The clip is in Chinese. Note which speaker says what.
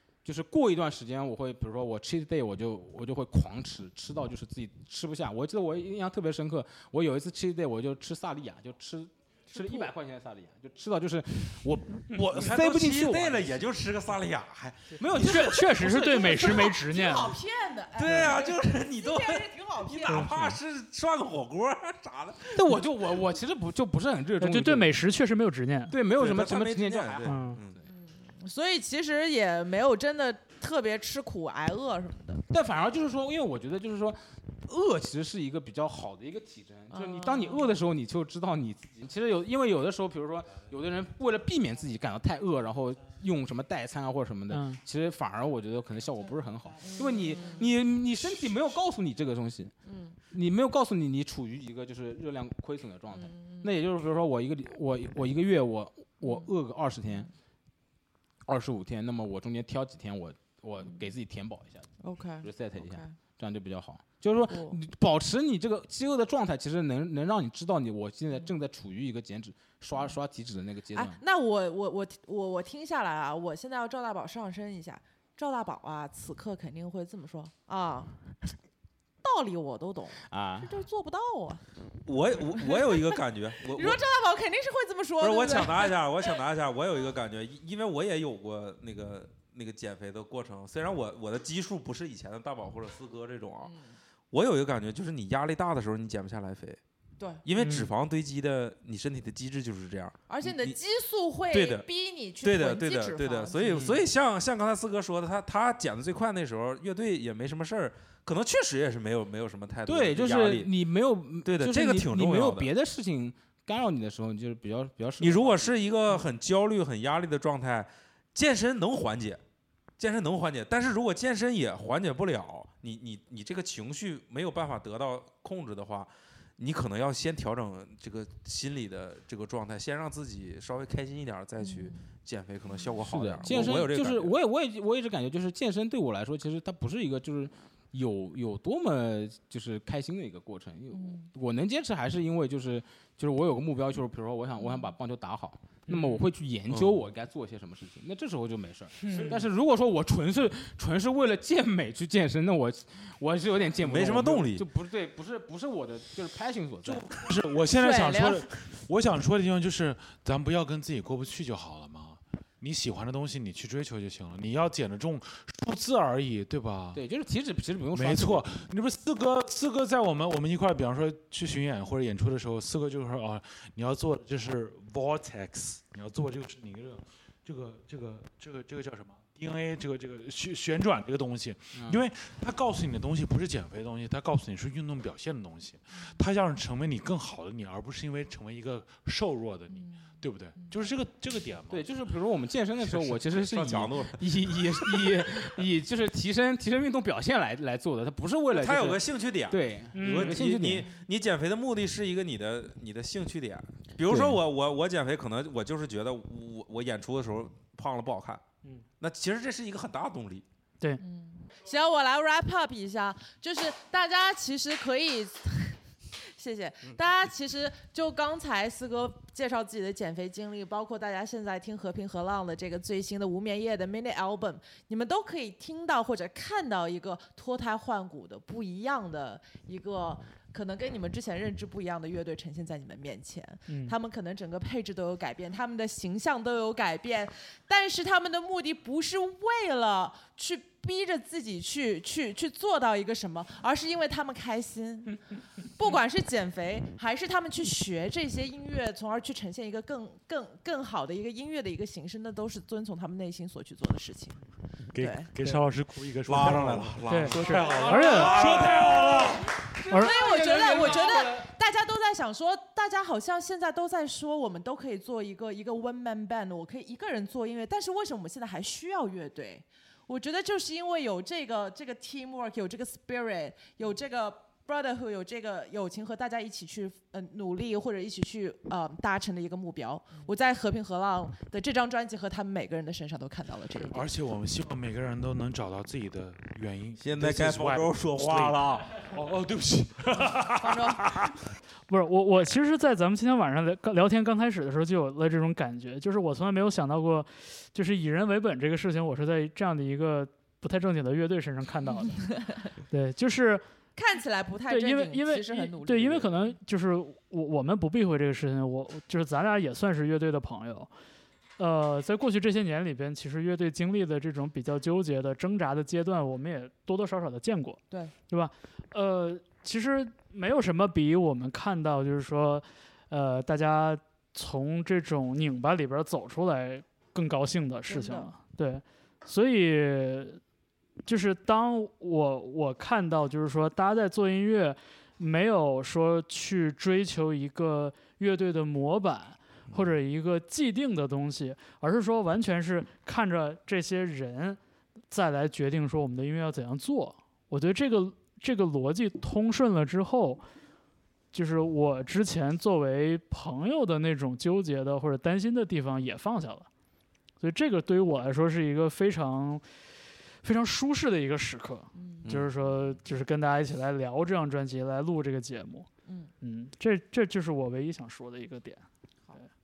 Speaker 1: 就是过一段时间我会比如说我 cheat day 我就我就会狂吃，吃到就是自己吃不下。我记得我印象特别深刻，我有一次 cheat day 我就吃萨莉亚，就吃。吃了一百块钱的萨莉亚，就吃到就是我 我塞不进去
Speaker 2: 对了，也就吃个萨莉亚，还
Speaker 1: 没有，
Speaker 3: 确确实是对美食没执念
Speaker 4: 挺。好骗的。哎
Speaker 2: 对啊、就 是你都
Speaker 4: 挺好
Speaker 2: 你
Speaker 4: 骗。
Speaker 2: 哪怕是涮个火锅啥的，
Speaker 1: 但我就我我其实不就不是很热衷就
Speaker 3: 对对美食确实没有执念。
Speaker 1: 对没有什么什么
Speaker 2: 执念对
Speaker 1: 执念就还好。
Speaker 4: 所以其实也没有真的特别吃苦挨饿什么的。
Speaker 1: 但反而就是说，因为我觉得就是说，饿其实是一个比较好的一个体征，就是你当你饿的时候，你就知道你自己其实有，因为有的时候，比如说有的人为了避免自己感到太饿，然后用什么代餐啊或者什么的，
Speaker 3: 嗯，
Speaker 1: 其实反而我觉得可能效果不是很好，因为你你你身体没有告诉你这个东西，
Speaker 4: 嗯
Speaker 1: 你没有告诉你你处于一个就是热量亏损的状态，
Speaker 4: 嗯
Speaker 1: 那也就是比如说我一个礼我我一个月我我饿个二十天，
Speaker 4: 嗯
Speaker 1: 二十五天，那么我中间挑几天我我给自己填饱一下，OK，reset 一下。这样就比较好。就是说，
Speaker 4: 哦
Speaker 1: 你保持你这个饥饿的状态，其实能能让你知道你我现在正在处于一个减脂、刷刷体脂的那个阶段
Speaker 4: 哎。，那我我我我我听下来啊，我现在要赵大宝上身一下。赵大宝啊，此刻肯定会这么说啊，道理我都懂，
Speaker 1: 啊
Speaker 4: 这，就是做不到啊。
Speaker 2: 我我我有一个感觉，我我
Speaker 4: 你说赵大宝肯定是会这么说，
Speaker 2: 不是我抢答一下，我抢答一下，我有一个感觉，因因为我也有过那个那个减肥的过程，虽然我我的基数不是以前的大宝或者四哥这种啊，
Speaker 4: 嗯
Speaker 2: 我有一个感觉，就是你压力大的时候你减不下来肥，
Speaker 4: 对，
Speaker 2: 因为
Speaker 3: 嗯
Speaker 2: 脂肪堆积的你身体的机制就是这样。
Speaker 4: 而且你的激素会
Speaker 2: 对的
Speaker 4: 逼你去
Speaker 2: 对的，
Speaker 4: 囤积脂，
Speaker 2: 对的对的，
Speaker 4: 肪
Speaker 2: 所以
Speaker 1: 嗯
Speaker 2: 所以像像刚才四哥说的，他他减的最快那时候，乐队也没什么事儿，可能确实也是没有没有什么太多
Speaker 1: 对，就是。你没有，
Speaker 2: 对的这个挺重要的
Speaker 1: 没有别的事情干扰你的时候，你就是比较比较。
Speaker 2: 你如果是一个很焦虑、很压力的状态，健身能缓解，健身能缓解，但是如果健身也缓解不了，你你你这个情绪没有办法得到控制的话，你可能要先调整这个心理的这个状态，先让自己稍微开心一点儿，再去减肥，可能效果好
Speaker 1: 是
Speaker 2: 点儿。，
Speaker 1: 健身
Speaker 2: 我我有这个
Speaker 1: 就是我也我也我一直感觉就是健身对我来说，其实它不是一个就是有有多么就是开心的一个过程。有
Speaker 4: 嗯
Speaker 1: 我能坚持还是因为就是就是我有个目标，就是比如说我想我想把棒球打好，那么我会去研究
Speaker 2: 嗯
Speaker 1: 我该做些什么事情，那这时候就没事儿。但是如果说我纯是纯是为了健美去健身，那我我是有点健不
Speaker 2: 没什么动力
Speaker 1: 就不是对，不是不是我的就是 passion 所在。
Speaker 5: 不是，我现在想说的，我想说的地方就是，咱不要跟自己过不去就好了嘛。你喜欢的东西，你去追求就行了。你要减的重数字而已，对吧？
Speaker 1: 对，就是其实其实
Speaker 5: 没错，你不是四哥，四哥在我们我们一块儿，比方说去巡演或者演出的时候，四哥就说啊，你要做的就是 vortex，你要做这个是你这个这个这个这个这个叫什么 DNA 这个这个旋旋转这个东西，
Speaker 1: 嗯
Speaker 5: 因为他告诉你的东西不是减肥的东西，他告诉你是运动表现的东西，他要成为你更好的你，而不是因为成为一个瘦弱的你，对不对？就是这个这个点嘛。
Speaker 1: 对，就是比如我们健身的时候，我其实是以
Speaker 2: 强度。
Speaker 1: 以以以以就是提升提升运动表现来来做的，它不是为了、就是、
Speaker 2: 他有个兴趣点，
Speaker 1: 对，有个兴
Speaker 2: 你你
Speaker 1: 趣点，
Speaker 2: 你减肥的目的是一个你的你的兴趣点，比如说我我我减肥可能我就是觉得我我演出的时候胖了不好看，
Speaker 3: 嗯，
Speaker 2: 那其实这是一个很大的动力。
Speaker 4: 对，嗯行，我来 wrap up 一下，就是大家其实可以，谢谢大家。其实就刚才四哥介绍自己的减肥经历，包括大家现在听和平和浪的这个最新的无眠夜的 mini album，你们都可以听到或者看到一个脱胎换骨的不一样的一个。可能跟你们之前认知不一样的乐队呈现在你们面前。
Speaker 3: 嗯，
Speaker 4: 他们可能整个配置都有改变，他们的形象都有改变，但是他们的目的不是为了去逼着自己去去去做到一个什么，而是因为他们开心。不管是减肥，还是他们去学这些音乐，从而去呈现一个更更更好的一个音乐的一个形式，那都是遵从他们内心所去做的事情。
Speaker 5: 给给邵老师鼓一个说
Speaker 2: 拉上来了，拉
Speaker 3: 对，
Speaker 5: 说太好了，
Speaker 3: 而且
Speaker 5: 说太好了，
Speaker 3: 而
Speaker 4: 所以我觉得，我觉得大家都在想说，大家好像现在都在说，我们都可以做一个一个 one man band，我可以一个人做音乐，但是为什么我们现在还需要乐队？我觉得就是因为有这个这个 teamwork，有这个 spirit，有这个 brotherhood，有这个友情和大家一起去呃努力或者一起去呃达成的一个目标。我在和平河浪的这张专辑和他们每个人的身上都看到了这一点。
Speaker 5: 而且我们希望每个人都能找到自己的原因。
Speaker 2: 现在该方舟说话了，
Speaker 5: 哦哦，对不起，
Speaker 4: 方舟，
Speaker 3: 不是我，我其实，在咱们今天晚上聊刚聊天刚开始的时候，就有了这种感觉，就是我从来没有想到过，就是以人为本这个事情，我是在这样的一个不太正经的乐队身上看到的。对，就是
Speaker 4: 看起来不太
Speaker 3: 对，因为因为
Speaker 4: 其实很努力。
Speaker 3: 对，因为可能就是我我们不避讳这个事情，我就是咱俩也算是乐队的朋友。呃，在过去这些年里边，其实乐队经历的这种比较纠结的挣扎的阶段，我们也多多少少的见过，
Speaker 4: 对
Speaker 3: 对吧？呃，其实没有什么比我们看到，就是说，呃，大家从这种拧巴里边走出来更高兴的事情了。对，所以就是当我我看到，就是说大家在做音乐，没有说去追求一个乐队的模板或者一个既定的东西，而是说完全是看着这些人再来决定说我们的音乐要怎样做。我觉得这个这个逻辑通顺了之后，就是我之前作为朋友的那种纠结的或者担心的地方也放下了。所以这个对于我来说是一个非常非常舒适的一个时刻。
Speaker 4: 嗯
Speaker 3: 就是说，就是跟大家一起来聊这张专辑，来录这个节目。
Speaker 4: 嗯
Speaker 3: 嗯，这这就是我唯一想说的一个点。